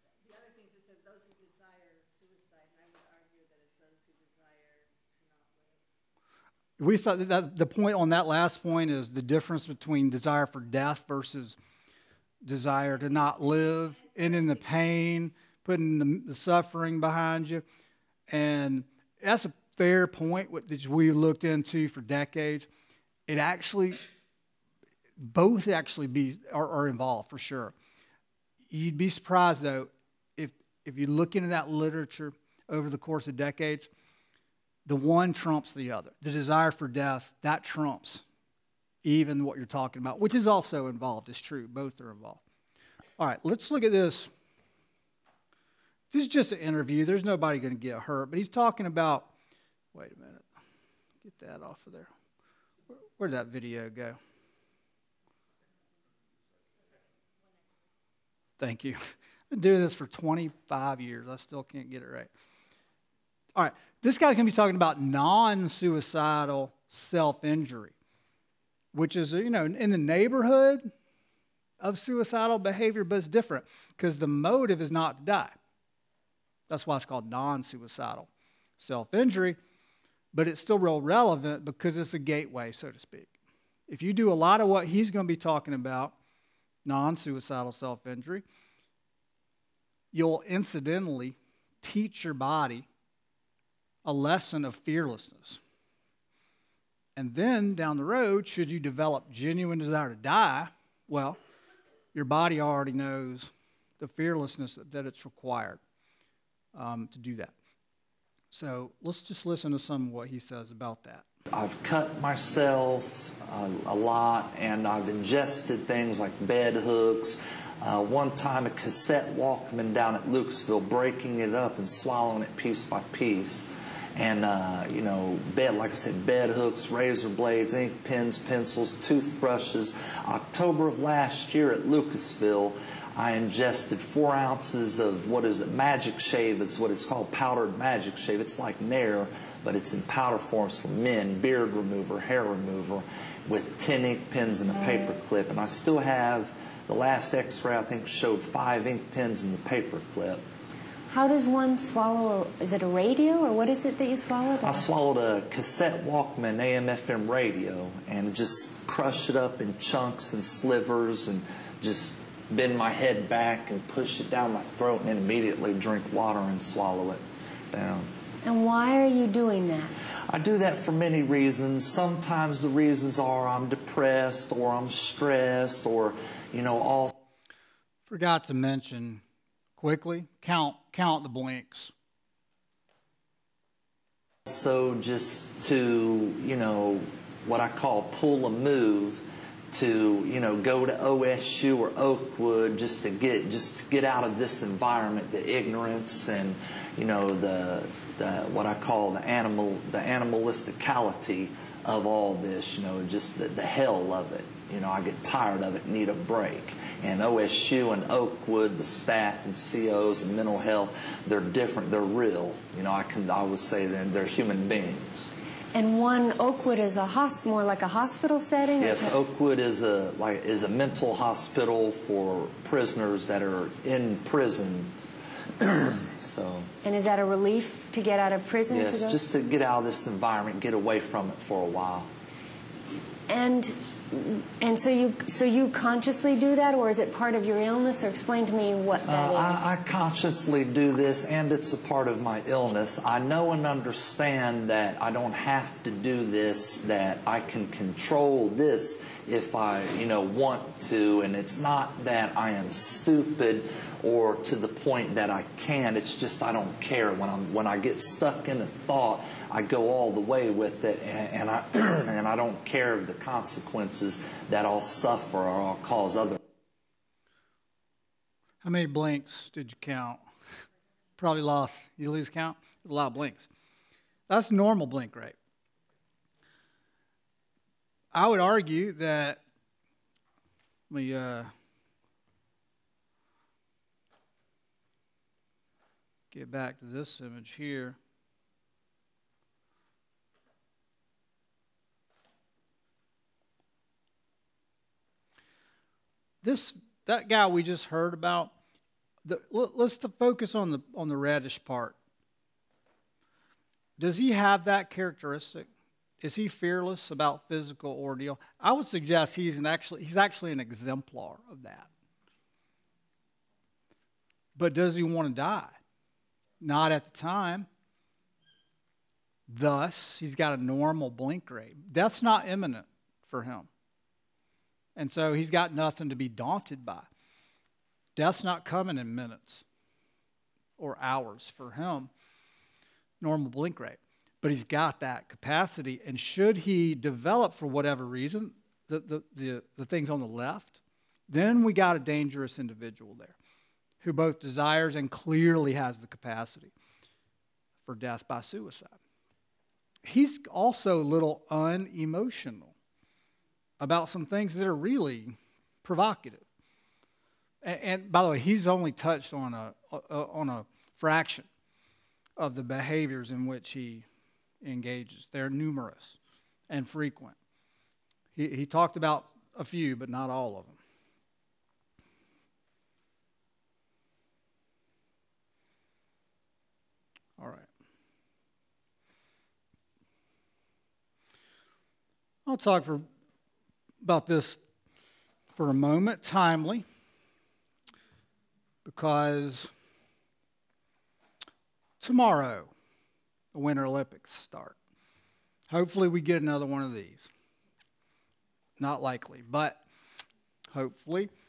The other things it said those who desire suicide, and I would argue that it's those who desire to not live. We thought that, that the point on that last point is the difference between desire for death versus desire to not live, and in the pain, putting the, the suffering behind you. And that's a fair point that we looked into for decades. It actually, both actually be are, are involved for sure. You'd be surprised though if if you look into that literature over the course of decades, the one trumps the other. The desire for death that trumps even what you're talking about, which is also involved. It's true, both are involved. All right, let's look at this. This is just an interview. There's nobody going to get hurt, but he's talking about. Wait a minute, get that off of there. Where, where'd that video go? Thank you. I've been doing this for 25 years. I still can't get it right. All right, this guy's going to be talking about non suicidal self injury, which is, you know, in the neighborhood of suicidal behavior, but it's different because the motive is not to die. That's why it's called non suicidal self injury, but it's still real relevant because it's a gateway, so to speak. If you do a lot of what he's going to be talking about, non suicidal self injury, you'll incidentally teach your body a lesson of fearlessness. And then down the road, should you develop genuine desire to die, well, your body already knows the fearlessness that it's required um, to do that. So let's just listen to some of what he says about that. I've cut myself uh, a lot, and I've ingested things like bed hooks. Uh, one time, a cassette Walkman down at Lucasville, breaking it up and swallowing it piece by piece. And, uh, you know, bed, like I said, bed hooks, razor blades, ink pens, pencils, toothbrushes. October of last year at Lucasville, I ingested four ounces of what is it? Magic Shave is what it's called, powdered Magic Shave. It's like Nair, but it's in powder forms for men, beard remover, hair remover, with 10 ink pens and a paper clip. And I still have the last x-ray, I think, showed five ink pens in the paper clip. How does one swallow? Is it a radio or what is it that you swallowed? I swallowed a cassette Walkman AM FM radio and just crushed it up in chunks and slivers and just bend my head back and push it down my throat and then immediately drink water and swallow it down. And why are you doing that? I do that for many reasons. Sometimes the reasons are I'm depressed or I'm stressed or, you know, all Forgot to mention quickly count count the blinks. So just to, you know, what I call pull a move to, you know, go to OSU or Oakwood just to get just to get out of this environment, the ignorance and, you know, the the what I call the animal the animalisticality of all this, you know, just the, the hell of it. You know, I get tired of it, need a break. And OSU and Oakwood, the staff and COs and mental health, they're different. They're real. You know, I can I would say that they're human beings. And one Oakwood is a hosp- more like a hospital setting. Yes. Oakwood is a like is a mental hospital for prisoners that are in prison. so And is that a relief to get out of prison? to yes, go? just to get out of this environment, get away from it for a while. And and so you so you consciously do that, or is it part of your illness? Or explain to me what that Uh, is. I, I consciously do this, and it's a part of my illness. I know and understand that I don't have to do this, that I can control this if I, you know, want to, and it's not that I am stupid or to the point that I can. It's just I don't care when I'm when I get stuck in a thought. I go all the way with it, and, and I and I don't care of the consequences that I'll suffer or I'll cause other. How many blinks did you count? Probably lost. You lose count? A lot of blinks. That's normal blink rate. I would argue that let me uh, get back to this image here. This that guy we just heard about, the, let, us focus on the on the reddish part. Does he have that characteristic? Is he fearless about physical ordeal? I would suggest he's an actually he's actually an exemplar of that. But does he want to die? Not at the time. Thus, he's got a normal blink rate. Death's not imminent for him. And so he's got nothing to be daunted by. Death's not coming in minutes or hours for him, normal blink rate. But he's got that capacity. And should he develop, for whatever reason, the, the, the, the things on the left, then we got a dangerous individual there who both desires and clearly has the capacity for death by suicide. He's also a little unemotional about some things that are really provocative. And, and by the way, he's only touched on a, a, on a fraction of the behaviors in which he engages. They're numerous and frequent. He, he talked about a few, but not all of them. All right. I'll talk for about this for a moment, timely, because tomorrow the Winter Olympics start. Hopefully, we get another one of these. Not likely, but hopefully.